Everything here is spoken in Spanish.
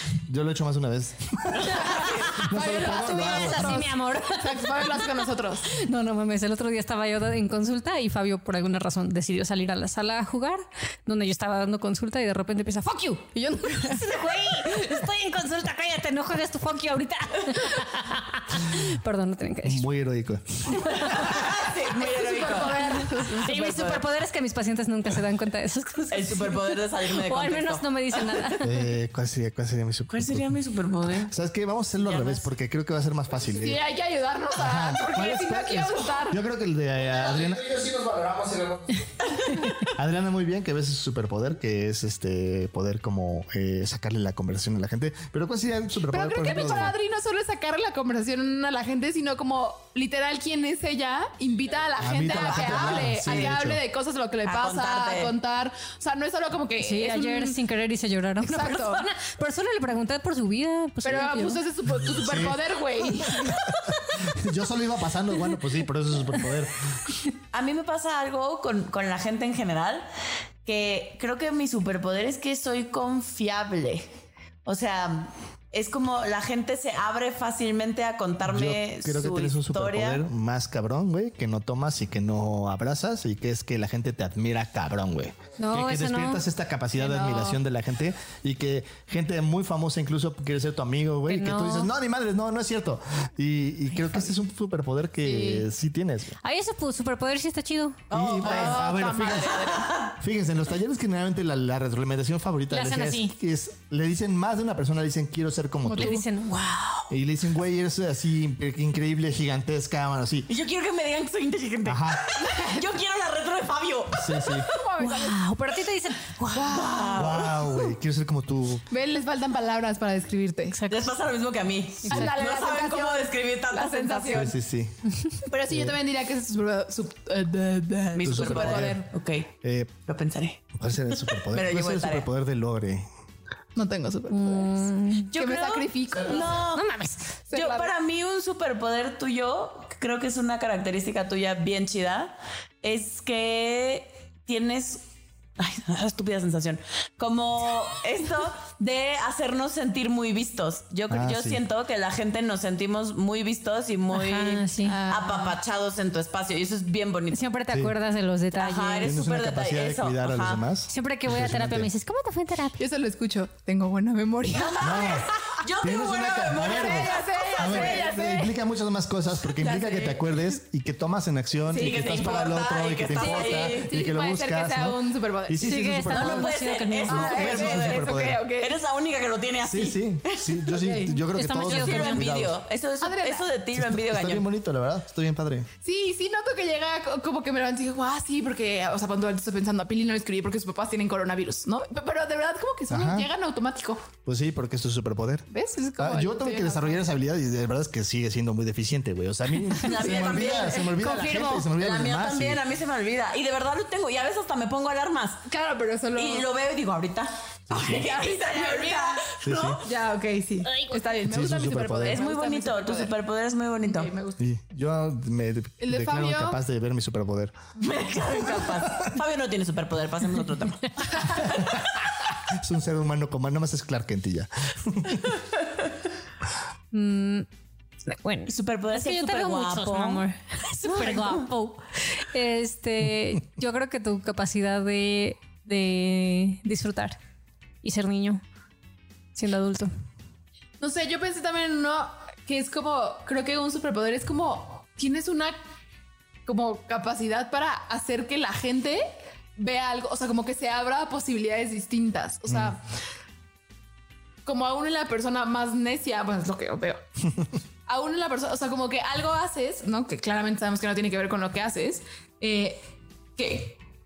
Yo lo he hecho más de una vez. Fabio, lo hace con Es así, nosotros. mi amor. Exacto, Fabio lo hace con nosotros. No, no mames. El otro día estaba yo en consulta y Fabio, por alguna razón, decidió salir a la sala a jugar, donde yo estaba dando consulta y de repente empieza fuck you. Y yo, no, güey, estoy en consulta, cállate, no juegues tu fuck you ahorita. Perdón, no tenía que decir. Muy heroico. Ah, muy Este heroico. Y mi superpoder es que mis pacientes nunca se dan cuenta de esas cosas. El superpoder de salirme de O al contexto. menos no me dicen nada. Eh, ¿Cuál sería, cuál sería mi superpoder? mi superpoder? ¿Sabes qué? Vamos a hacerlo al revés porque creo que va a ser más fácil. Sí, Eh, hay que ayudarnos a. ¿cuál Porque es- si no cuál quiero es? gustar. Yo creo que el de eh, Adriana. Yo sí nos valoramos y luego. Adriana, muy bien, que ves su superpoder, que es este poder como eh, sacarle la conversación a la gente. Pero ¿cuál sería el Pero superpoder? creo que mi ejemplo, de- Adri no solo es sacar la conversación a la gente, sino como literal quién es ella, invita a la Invita gente a a, la que gente a hablar, hable, sí, a de que hable hecho. de cosas, lo que le A pasa, contarte. a contar. O sea, no es solo como que... Sí, es ayer un- sin querer hice llorar a una Exacto. persona. Pero solo le pregunté por su vida. Pues Pero ella lloró. pues ese es tu, tu superpoder, güey. Yo solo iba pasando, bueno, pues sí, pero eso es superpoder. A mí me pasa algo con, con la gente en general que creo que mi superpoder es que soy confiable. O sea, es como la gente se abre fácilmente a Yo contarme creo que su tienes un historia. superpoder más cabrón, güey, que no tomas y que no abrazas y que es que la gente te admira cabrón, güey. No, que, que ese no. despiertas esta capacidad de admiración de la gente y que gente muy famosa incluso quiere ser tu amigo, güey, Que y que tú no. dices, no, ni madres, no, no es cierto. Y, y creo que este es un superpoder que sí, tienes. güey. Ay, ese pu- superpoder sí está chido. Y, pues, a ver, fíjense, fíjense, en los talleres que generalmente la, la retroalimentación favorita Le les hacen es- así. es- le dicen más de una persona, le dicen quiero ser como tú. Le dicen, wow. Y le dicen, güey, eres así imp- increíble, gigantesca, bueno, así. Y yo quiero que me digan que soy inteligente. Ajá. Yo quiero la retro de Fabio. Sí, sí. Wow. Pero a ti te dicen, wow. Ah. Wow, güey. Quiero ser como tú. Ven, les faltan palabras para describirte. Les pasa lo mismo que a mí. Ándale, no la saben sensación. cómo describir tanta La sensación. Sí, sí, sí. Pero sí, yo también diría que ese es su... su- eh, de- de- Mi Tu superpoder. Ok, Eh, lo pensaré. ¿Cuál será el superpoder? Pero ¿Cuál llevo será el tarea. superpoder de Logre? No tengo Mm. superpoderes. Yo que me creo- sacrifico. No, No mames. Se yo la- para mí un superpoder tuyo, creo que es una característica tuya bien chida, es que tienes ay, una estúpida sensación, como esto de hacernos sentir muy vistos. Yo cre- Ah, yo sí. siento que la gente nos sentimos muy vistos y muy Ajá, sí. apapachados en tu espacio y eso es bien bonito. Siempre te acuerdas de los detalles. Ajá, eres Tienes una súper capacidad de detallado. cuidar a los Ajá. demás. Siempre que voy a terapia me dices, ¿cómo te fue en terapia? Yo se lo escucho. Tengo buena memoria. Yo Tienes tengo buena una ca- memoria. A ver, güey. Ya sé, ya A sé, ver, ya sé. implica muchas más cosas porque implica que te acuerdes y que tomas en acción Sí, y que, que te estás para el importa otro y que te estás importa ahí. y Sí, que lo puede ser que buscas. sea ¿no? un superpoder. Y sí, sí, Sí, es un que superpoder. está- No, no puede ser. Es un Ah, superpoder. eso es un superpoder. ok. Eres la única que lo tiene así. Sí, sí, sí. Yo sí, yo creo que Está muy todos nos chido. Sí, lo hemos envidio. olvidado. Eso, eso, Adriana. eso de ti lo envidio Está bien gañón. bonito, la verdad. Estoy bien padre. Sí, sí, noto que llega co- como que me levanto y digo, ah, sí, porque, o sea, cuando estoy pensando, a Pili no le escribí porque sus papás tienen coronavirus, ¿no? P- Pero de verdad, como que solo Ajá. llegan automático. Pues sí, porque es tu superpoder. ¿Ves? Es como Ah, yo el- tengo que sí, desarrollar esa habilidad y de verdad es que sigue siendo muy deficiente, güey. O sea, a mí se me, La mía olvida, también. se me olvida la Confirmo. gente, se me olvida La los mía demás. y- también, a mí se me olvida. Y de verdad lo tengo. Y a veces hasta me pongo alarmas. Claro, pero solo. Y lo veo y digo, ahorita. Ay, ahorita se me olvida. Sí, sí. ¿No? Ya, ok, sí. Está bien, me Sí, es gusta un mi superpoder. superpoder. Es me muy gusta mi bonito. Tu superpoder es muy bonito. Ok, me gusta. Y yo me de- El de declaro Fabio. capaz de ver mi superpoder. Capaz. Fabio no tiene superpoder. Pasemos a otro tema. Es un ser humano como nada más es Clark Kent y ya. Bueno. Superpoder Es que ser yo te súper veo muchos, guapo. mi amor. Súper guapo. Este, yo creo que tu capacidad de, de disfrutar y ser niño siendo adulto. No sé, yo pensé también en uno que es como, creo que un superpoder es como, tienes una como capacidad para hacer que la gente vea algo, o sea, como que se abra a posibilidades distintas, o sea, Mm. como aún en la persona más necia, pues es lo que yo veo. aún en la persona, o sea, como que algo haces, ¿no? Que claramente sabemos que no tiene que ver con lo que haces, eh, que,